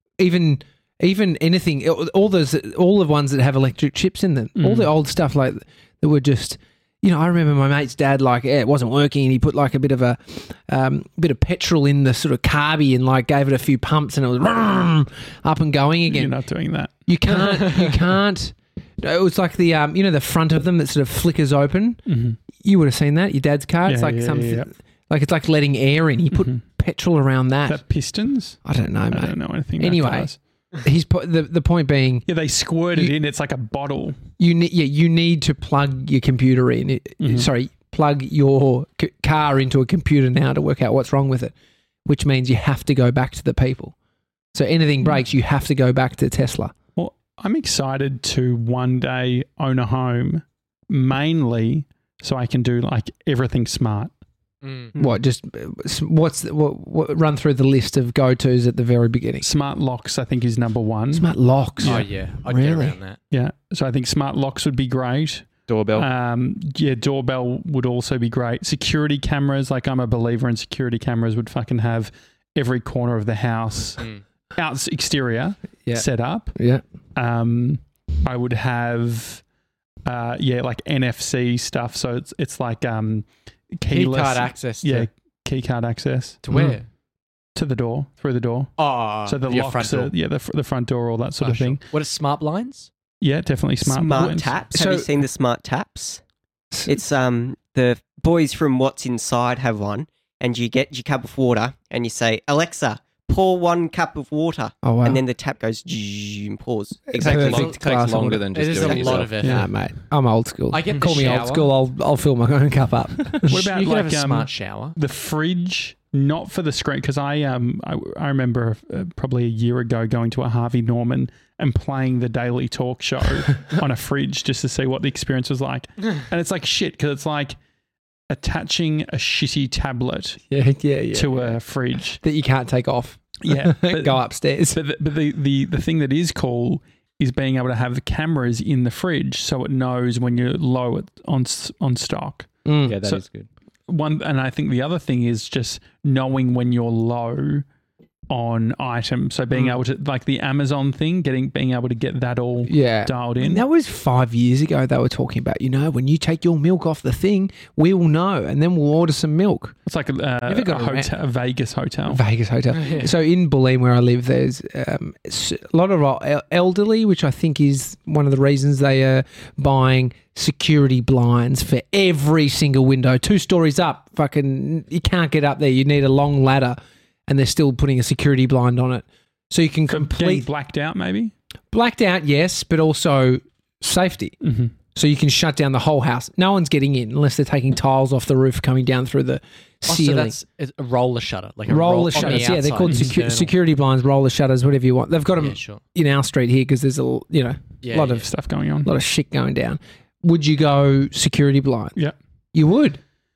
even even anything all those all the ones that have electric chips in them, all the old stuff like that were just. You know, I remember my mate's dad like eh, it wasn't working, and he put like a bit of a um, bit of petrol in the sort of carby and like gave it a few pumps, and it was up and going again. You're not doing that. You can't. you can't. It was like the um, you know, the front of them that sort of flickers open. Mhm. You would have seen that. Your dad's car. It's Yeah, like yeah, something. yeah. Like it's like letting air in. He put petrol around that. Mm-hmm. That pistons? I don't know, I mate. don't know anything. about Anyway. cars. He's po- the the point being, yeah, they squirt it You- in. It's like a bottle. you need yeah, you need to plug your computer in. It- Mhm. Sorry, plug your c- car into a computer now to work out what's wrong with it, which means you have to go back to the people. So Mm. anything breaks, you have to go back to Tesla. Well, I'm excited to one day own a home, mainly so I can do like everything smart. Mm. What just uh, s- what's the- what, what run through the list of go tos at the very beginning? Smart locks, I think, is number one. Smart locks. Oh yeah, I'd get Really? around that. Yeah. So I think smart locks would be great. Oh. Doorbell. Um, yeah, doorbell would also be great. Security cameras, like I'm a believer in security cameras, would fucking have every corner of the house, Mm. out exterior, Yeah. set up. Yeah. Um, I would have, uh, yeah, like NFC stuff. So it's it's like um, Key keyless, card access. To, yeah, key card access to where? to the door through the door. Oh, so the your locks, front are- door. yeah, the, fr- the front door, all that sort Oh, of thing. sure. What are smart lines? Yeah, definitely smart. Smart, points. taps. So- have you seen the smart taps? It's um the boys from What's Inside have one, and you get your cup of water, and you say, "Alexa, pour one cup of water," Oh wow. and then the tap goes "Zzzz" and pours. Exactly. perfect Long, takes class longer order. than It just is doing a it lot yourself. of effort. nah, mate, I'm old school. I get the Call me shower. old school. I'll I'll fill my own cup up. What about you could like, have a um, smart shower? the fridge not for the screen because I um I, I remember uh, probably a year ago going to a Harvey Norman and playing the daily talk show on a fridge just to see what the experience was like Oh, and it's like shit because it's like attaching a shitty tablet yeah, yeah, yeah. to a fridge that you can't take off. yeah but, go upstairs. but, the, but the, the the thing that is cool is being able to have the cameras in the fridge so it knows when you're low at, on s- on stock Mm. Yeah, that is So- good. one and I think the other thing is just knowing when you're low on items. So Mm. being able to like the Amazon thing, getting being able to get that all Yeah. dialed in. That was five years ago. They were talking about, you know, when you take your milk off the thing, we will know, and then we'll order some milk. It's like a, uh, Never got a, around- hotel, a Vegas hotel. Vegas hotel. So in Bulleen, where I live, there's um, s- a lot of el- elderly, which I think is one of the reasons they are buying security blinds for every single window, two stories up. Fucking, you can't get up there. You need a long ladder, and they're still putting a security blind on it, so you can Getting complete blacked out, maybe. blacked out. Yes, but also safety. Mm-hmm. So you can shut down the whole house. No one's getting in unless they're taking tiles off the roof coming down through the Oh, ceiling so that's it's a roller shutter, like a roller roll on the shutters. yeah, they're outside, called secu- external. security blinds, roller shutters, whatever you want. They've got them Yeah, sure. in our street here because there's a l- you know Yeah, lot yeah. of Stuff going on. a lot of shit going down. Would you go security blind? Yeah. you would.